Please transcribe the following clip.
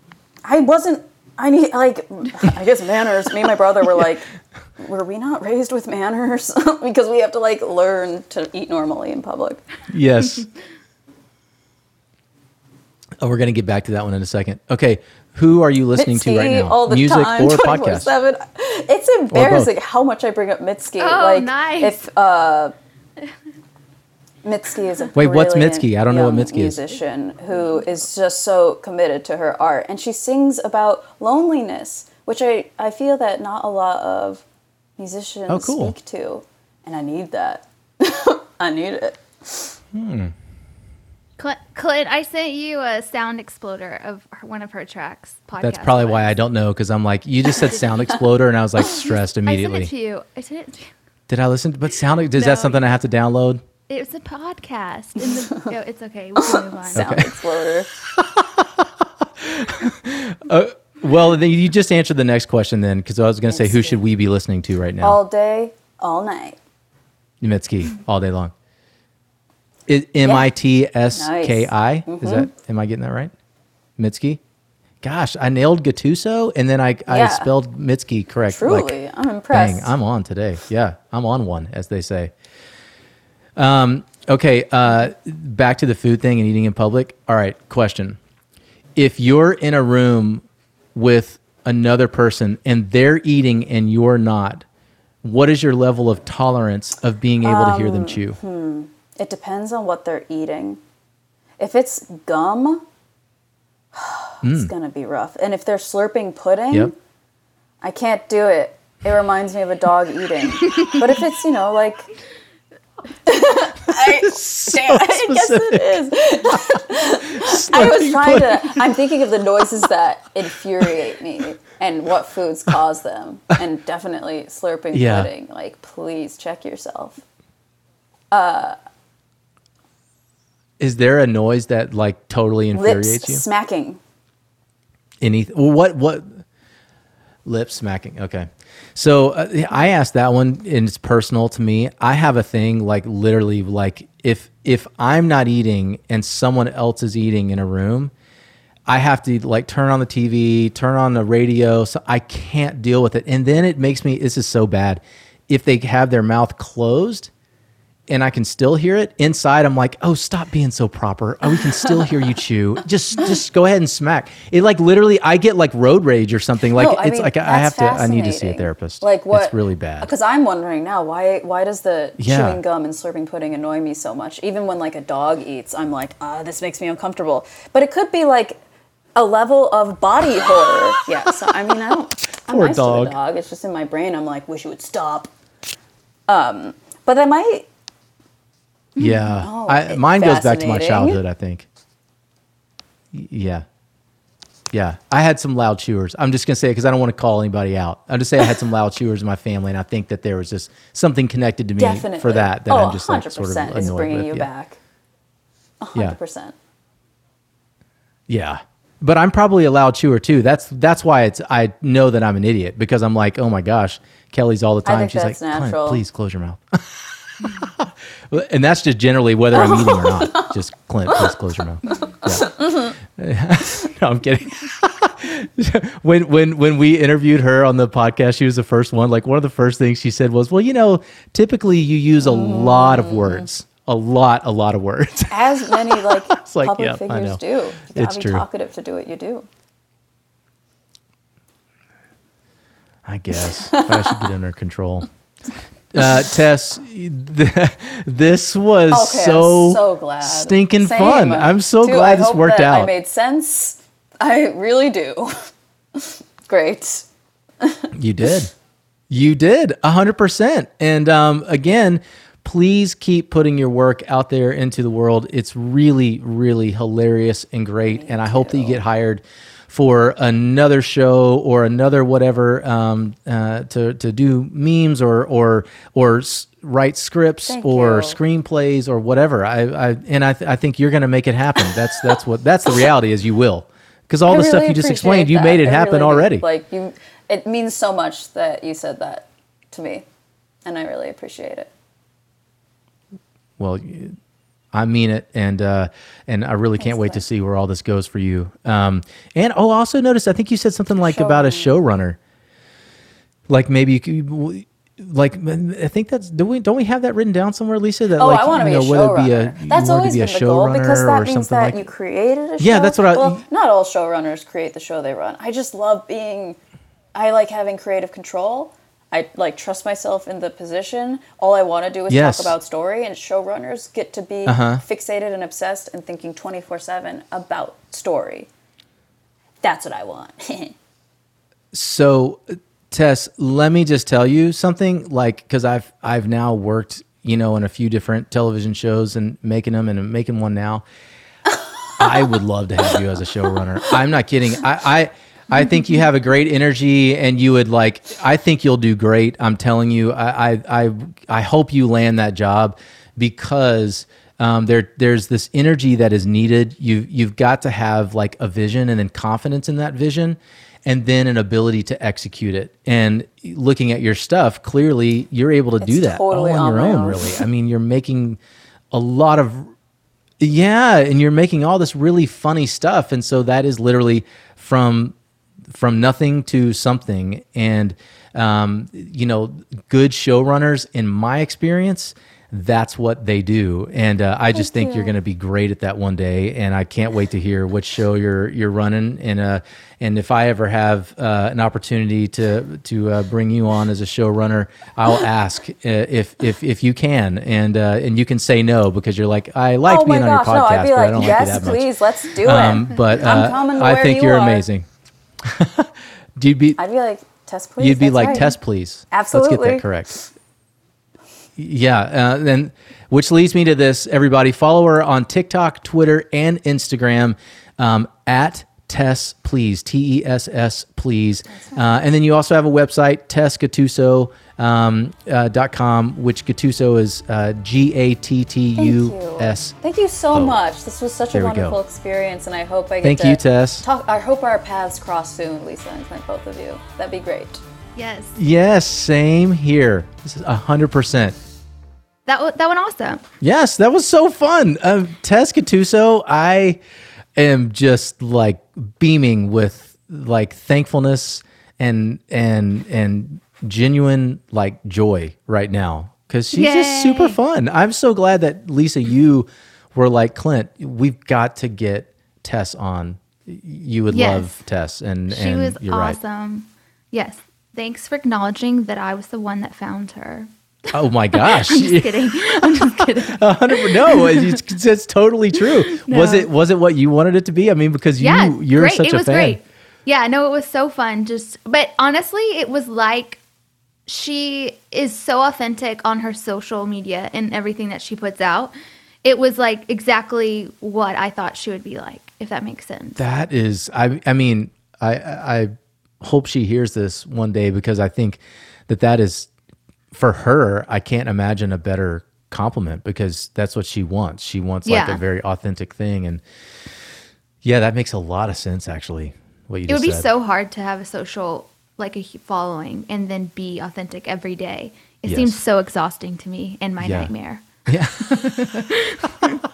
I wasn't. I need like. I guess manners. Me and my brother were like, were we not raised with manners? because we have to like learn to eat normally in public. Yes. oh, we're gonna get back to that one in a second. Okay. Who are you listening to right now? all the Music time, or 24/7. podcast? It's embarrassing how much I bring up Mitski. Oh, like nice. if uh Mitski is a Wait, what's brilliant Mitski? I don't know what young Mitski is. musician who is just so committed to her art and she sings about loneliness, which I, I feel that not a lot of musicians Oh, cool. speak to. And I need that. I need it. Clint, Clint, I sent you a Song Exploder of her, one of her tracks. Podcast That's probably why I don't know because I'm like, you just said Sound Exploder, and I was like stressed immediately. I sent immediately. it to you. I sent it to you. Did I listen? To, but Sound is No. that something I have to download? It's a podcast. In the, it's okay. We can move on. Song Exploder. Uh, well, then you just answered the next question then, because I was going to say, who should we be listening to right now? All day, all night. Mitski, all day long. M I T S K I. Mm-hmm. Is that? Am I getting that right? Mitski. Gosh, I nailed Gattuso, and then I, I Yeah. spelled Mitski correct. Truly, Like, I'm impressed. Dang, I'm on today. Yeah, I'm on one, as they say. Um, okay, uh, back to the food thing and eating in public. All right, question. If you're in a room with another person and they're eating and you're not, what is your level of tolerance of being able to hear Um, them chew? It depends on what they're eating. If it's gum, it's gonna be rough. And if they're slurping pudding, Yep. I can't do it. It reminds me of a dog eating. but if it's, you know, like I, damn, I guess it is. I was trying to I'm thinking of the noises that infuriate me and what foods cause them. And definitely slurping Yeah. pudding. Like please check yourself. Uh, Is there a noise that like totally infuriates you? Lips you? smacking. Anything? Well, what what? Lips smacking. Okay. So uh, I asked that one, and it's personal to me. I have a thing like literally like if if I'm not eating and someone else is eating in a room, I have to like turn on the TV, turn on the radio. So I can't deal with it, and then it makes me. This is so bad. If they have their mouth closed, and I can still hear it inside. I'm like, oh, stop being so proper. Oh, we can still hear you chew. Just, just go ahead and smack. It like literally, I get like road rage or something. Like No, it's mean, like I have to. I need to see a therapist. Like what? It's really bad. Because I'm wondering now why why does the Yeah. chewing gum and slurping pudding annoy me so much? Even when like a dog eats, I'm like, ah, this makes me uncomfortable. But it could be like a level of body horror. Yeah. So I mean, I don't. I'm Poor nice dog. to the dog. It's just in my brain. I'm like, wish you would stop. Um, but that might. Mm-hmm. Yeah, Oh, I, mine goes back to my childhood. I think. Yeah, yeah. I had some loud chewers. I'm just gonna say it because I don't want to call anybody out. I'm just saying I had some loud chewers in my family, and I think that there was just something connected to me Definitely. for that that oh, I'm just like 100% sort of annoyed is bringing with. you yeah. back. Yeah. hundred percent. Yeah. But I'm probably a loud chewer too. That's that's why it's I know that I'm an idiot because I'm like, oh my gosh, Kelly's all the time. She's like, natural. please close your mouth. and that's just generally whether I'm eating or not. Just Clint, please close your mouth. Yeah. no, I'm kidding. when when when we interviewed her on the podcast, she was the first one. Like one of the first things she said was, "Well, you know, typically you use a lot of words, a lot, a lot of words." As many like, like, public yeah, figures do. You gotta It's be true. talkative to do what you do. I guess I should get under control. Uh, Tess, th- this was Okay, so, so glad. stinking Same. fun. I'm so Too, glad I this worked that I made sense. I really do. Great. You did. You did. 100%. And um, again, please keep putting your work out there into the world. It's really, really hilarious and great. and I hope that you get hired for another show or another whatever um, uh, to, to do memes or, or, or write scripts Thank or you. screenplays or whatever. I, I and I, th- I think you're going to make it happen. That's, that's what, that's the reality is you will. Because all I the stuff you just explained, you made it I happen really already. Like you, it means so much that you said that to me, and I really appreciate it. well i mean it and uh and i really can't Thanks, wait to see where all this goes for you um and oh also notice i think you said something like about a showrunner like maybe you could like i think that's do we don't we have that written down somewhere lisa that Oh, like I want to be a know, whether it showrunner. That's always be been a the goal because that means that like you created a show. Yeah, that's what I- Well, not all showrunners create the show they run. I just love being. I like having creative control. I like trust myself in the position. All I want to do is Yes. talk about story, and showrunners get to be Uh-huh. fixated and obsessed and thinking twenty four seven about story. That's what I want. So, Tess, let me just tell you something. Like, because I've I've now worked, you know, in a few different television shows and making them, and I'm making one now. I would love to have you as a showrunner. I'm not kidding. I, I I think you have a great energy, and you would like. I think you'll do great. I'm telling you. I I I, I hope you land that job because. Um, there, there's this energy that is needed. You, you've got to have like a vision and then confidence in that vision, and then an ability to execute it. And looking at your stuff, clearly you're able to do that totally all on on your own. own. Really, I mean, you're making a lot of yeah, and you're making all this really funny stuff, and so that is literally from from nothing to something. And um, you know, good showrunners, in my experience, that's what they do. And uh, I just think you're going to be great at that one day. And I can't wait to hear which show you're you're running. And uh, and if I ever have uh, an opportunity to to uh, bring you on as a showrunner, I'll ask uh, if if if you can, and uh, and you can say no because you're like I like oh being on your gosh, no! podcast, I'd be but I like, don't like yes, that much. please, let's do it. Um, but uh, I think you you're are. amazing. you'd be I'd be like, Tess please. you'd be that's like right. Tess, please. Let's Absolutely. get that correct. Yeah, uh, then which leads me to this. Everybody, follow her on TikTok, Twitter, and Instagram um, at Tess, please. T E S S, please. Uh, and then you also have a website, tessgattuso.com, um, uh, dot com, which Gattuso is uh, G A T T Thank you. Thank you so much. This was such There a wonderful experience, and I hope I get Thank to you, Tess. Talk, I hope our paths cross soon, Lisa and Clint, both of you. That'd be great. Yes. Yes, same here. This is 100%. That, w- that went awesome. Yes, that was so fun. Uh, Tess Gattuso, I am just like beaming with like thankfulness and and and genuine like joy right now because she's just super fun. I'm so glad that Lisa, you were like Clint. We've got to get Tess on. You would Yes. love Tess, and She and was you're right. awesome. Yes. Thanks for acknowledging that I was the one that found her. Oh my gosh! I'm just kidding. I'm just kidding. No, it's, it's totally true. Was it was it what you wanted it to be? I mean, because you you're great. such it a was fan. great. Yeah, no, it was so fun. Just, but honestly, it was like she is so authentic on her social media and everything that she puts out. It was like exactly what I thought she would be like, if that makes sense. That is, I I mean, I I hope she hears this one day because I think that that is for her. I can't imagine a better compliment because that's what she wants. She wants like a very authentic thing, and yeah, that makes a lot of sense actually. What you it would be said. so hard to have a social, like a following, and then be authentic every day. It Yes. seems so exhausting to me and my Yeah. nightmare. Yeah.